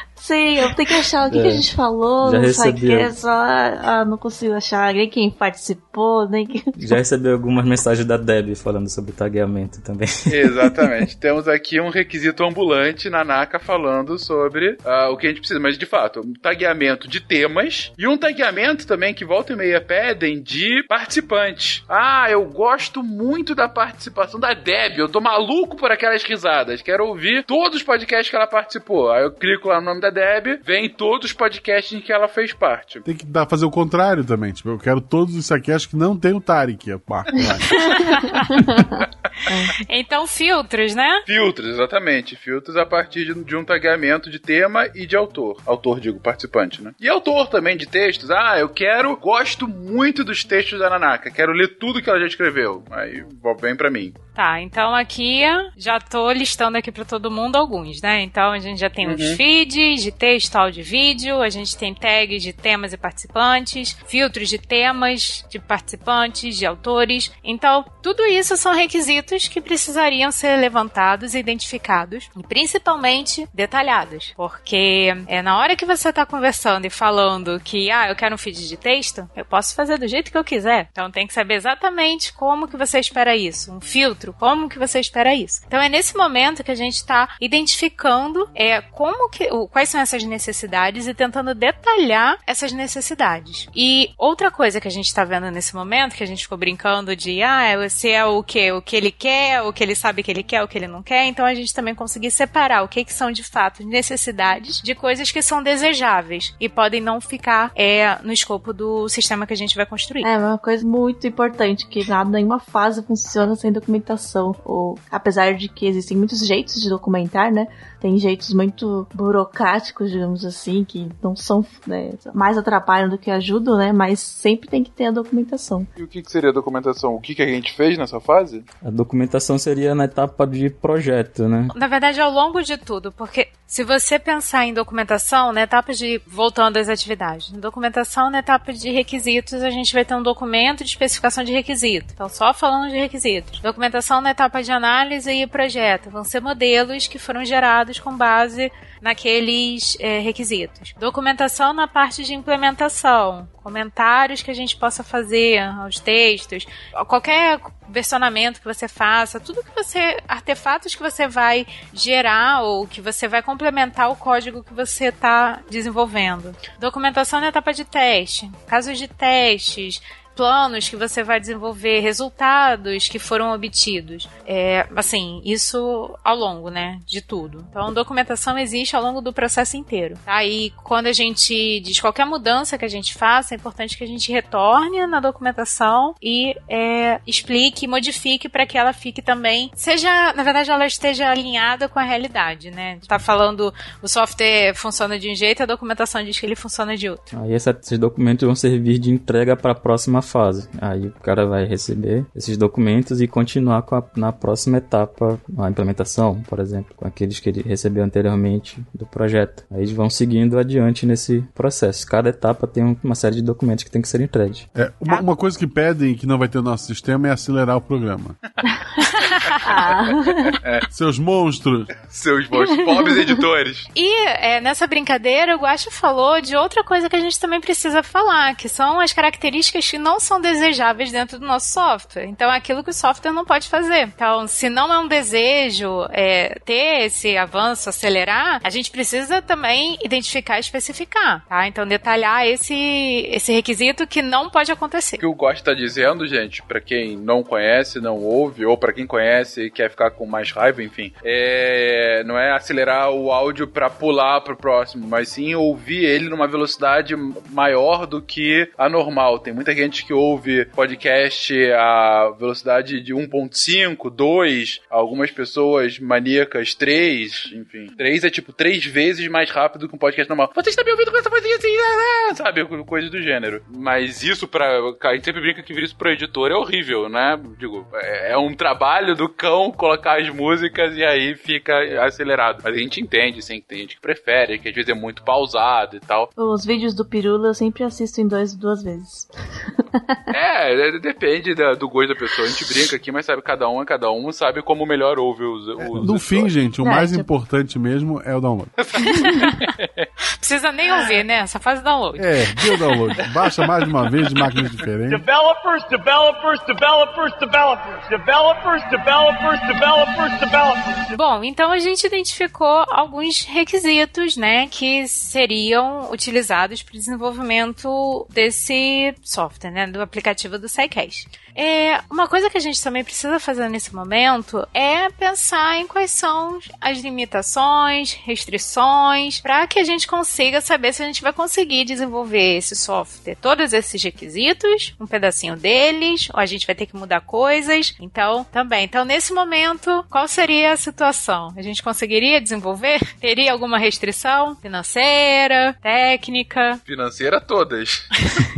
Sim, eu tenho que achar o que, É. que a gente falou Já no recebi. SciCast. Ah, ah, não consigo achar nem quem participou, nem quem... Já recebi algumas mensagens da Deb falando sobre tagueamento também. Exatamente. Temos aqui um requisito ambulante na NACA falando sobre ah, o que a gente precisa. Mas, de fato, um tagueamento de temas e um tagueamento também que volta e meia pedem de participantes. Ah, eu gosto muito da participação da Deb. Eu tô maluco por aquelas risadas. Quero ouvir todos os podcasts que ela participou. Aí eu clico lá no nome da Deb, vem todos os podcasts em que ela fez parte. Tem que dar, fazer o contrário também. Tipo, eu quero todos os saqueados que não tem o Tarek. marca lá. Então, filtros, né? Filtros, exatamente. Filtros a partir de, de um tagueamento de tema e de autor. Autor, digo, participante, né? E autor também de textos. Ah, eu quero, gosto muito dos textos da Nanaka. Quero ler tudo que ela já escreveu. Aí, vem pra mim. Tá, então aqui já tô listando aqui pra todo mundo alguns, né? Então a gente já tem os Uhum. feeds de texto, áudio vídeo, a gente tem tags de temas e participantes, filtros de temas, de participantes, de autores. Então, tudo isso são requisitos que precisariam ser levantados e identificados, e principalmente detalhados, porque é na hora que você tá conversando e falando que, ah, eu quero um feed de texto, eu posso fazer do jeito que eu quiser. Então tem que saber exatamente como que você espera isso, um filtro, como que você espera isso. Então é nesse momento que a gente está identificando é como que, quais são essas necessidades e tentando detalhar essas necessidades. E outra coisa que a gente está vendo nesse momento, que a gente ficou brincando de, ah, se é o que, o que ele quer, o que ele sabe que ele quer, o que ele não quer, então a gente também conseguir separar o que, que são de fato necessidades de coisas que são desejáveis e podem não ficar é, no escopo do sistema que a gente vai construir. É uma coisa muito importante, que nada, nenhuma fase funciona sem documentação. Ou, apesar de que existem muitos jeitos de documentar, né? Tem jeitos muito burocráticos, digamos assim, que não são né, mais atrapalham do que ajudam, né? Mas sempre tem que ter a documentação. E o que, que seria a documentação? O que, que a gente fez nessa fase? A documentação seria na etapa de projeto, né? Na verdade, ao longo de tudo, porque se você pensar em documentação, na etapa de. voltando às atividades, documentação na etapa de requisitos, a gente vai ter um documento de especificação de requisito. Então, só falando de requisitos. Documentação na etapa de análise e projeto. Vão ser modelos que foram gerados com base naqueles eh, requisitos. Documentação na parte de implementação. Comentários que a gente possa fazer aos textos. Qualquer versionamento que você faça, tudo que você. artefatos que você vai gerar ou que você vai complementar o código que você está desenvolvendo. Documentação na etapa de teste, casos de testes, planos que você vai desenvolver, resultados que foram obtidos. É, assim, isso ao longo, né, de tudo. Então, documentação existe ao longo do processo inteiro. Tá? E quando a gente diz qualquer mudança que a gente faça, é importante que a gente retorne na documentação e é, explique, modifique para que ela fique também, seja, na verdade, ela esteja alinhada com a realidade, né? Tá falando o software funciona de um jeito, a documentação diz que ele funciona de outro. Aí esses documentos vão servir de entrega para a próxima fase. Aí o cara vai receber esses documentos e continuar com a, na próxima etapa, a implementação, por exemplo, com aqueles que ele recebeu anteriormente do projeto. Aí eles vão seguindo adiante nesse processo. Cada etapa tem uma série de documentos que tem que ser entregues. É, uma, uma coisa que pedem que não vai ter no nosso sistema é acelerar o programa. Seus monstros. Seus bons pobres editores. E é, nessa brincadeira, o Guacho falou de outra coisa que a gente também precisa falar, que são as características que não são desejáveis dentro do nosso software. Então, é aquilo que o software não pode fazer. Então, se não é um desejo é, ter esse avanço, acelerar, a gente precisa também identificar e especificar, tá? Então, detalhar esse, esse requisito que não pode acontecer. O que o Gosto tá dizendo, gente, pra quem não conhece, não ouve, ou pra quem conhece e quer ficar com mais raiva, enfim, é... não é acelerar o áudio pra pular pro próximo, mas sim ouvir ele numa velocidade maior do que a normal. Tem muita gente que ouve podcast a velocidade de 1.5, 2, algumas pessoas maníacas 3, enfim. 3 é tipo 3 vezes mais rápido que um podcast normal. Você está me ouvindo com essa vozinha assim, ah, ah", sabe? Coisa do gênero. Mas isso pra. A gente sempre brinca que vir isso pro editor é horrível, né? Digo, é é um trabalho do colocar as músicas e aí fica acelerado. Mas a gente entende, sim, que tem gente que prefere, que às vezes é muito pausado e tal. Os vídeos do Pirula eu sempre assisto em dois, duas vezes. É, é, depende da- do gosto da pessoa. A gente brinca aqui, mas sabe, cada um é cada um, sabe como melhor ouve os. os No fim, gente, o É, mais tipo- importante mesmo é o download. Precisa nem ouvir, né? Só faz o download. É, dê o download. Baixa mais de uma vez de máquinas diferentes. Developers, developers, developers, developers, developers, developers, developers, developers. Bom, então a gente identificou alguns requisitos, né, que seriam utilizados para o desenvolvimento desse software, né, do aplicativo do SciCast. É, uma coisa que a gente também precisa fazer nesse momento é pensar em quais são as limitações, restrições, para que a gente consiga saber se a gente vai conseguir desenvolver esse software, todos esses requisitos, um pedacinho deles, ou a gente vai ter que mudar coisas. Então, também. Então, nesse momento, qual seria a situação? A gente conseguiria desenvolver? Teria alguma restrição financeira, técnica? Financeira todas.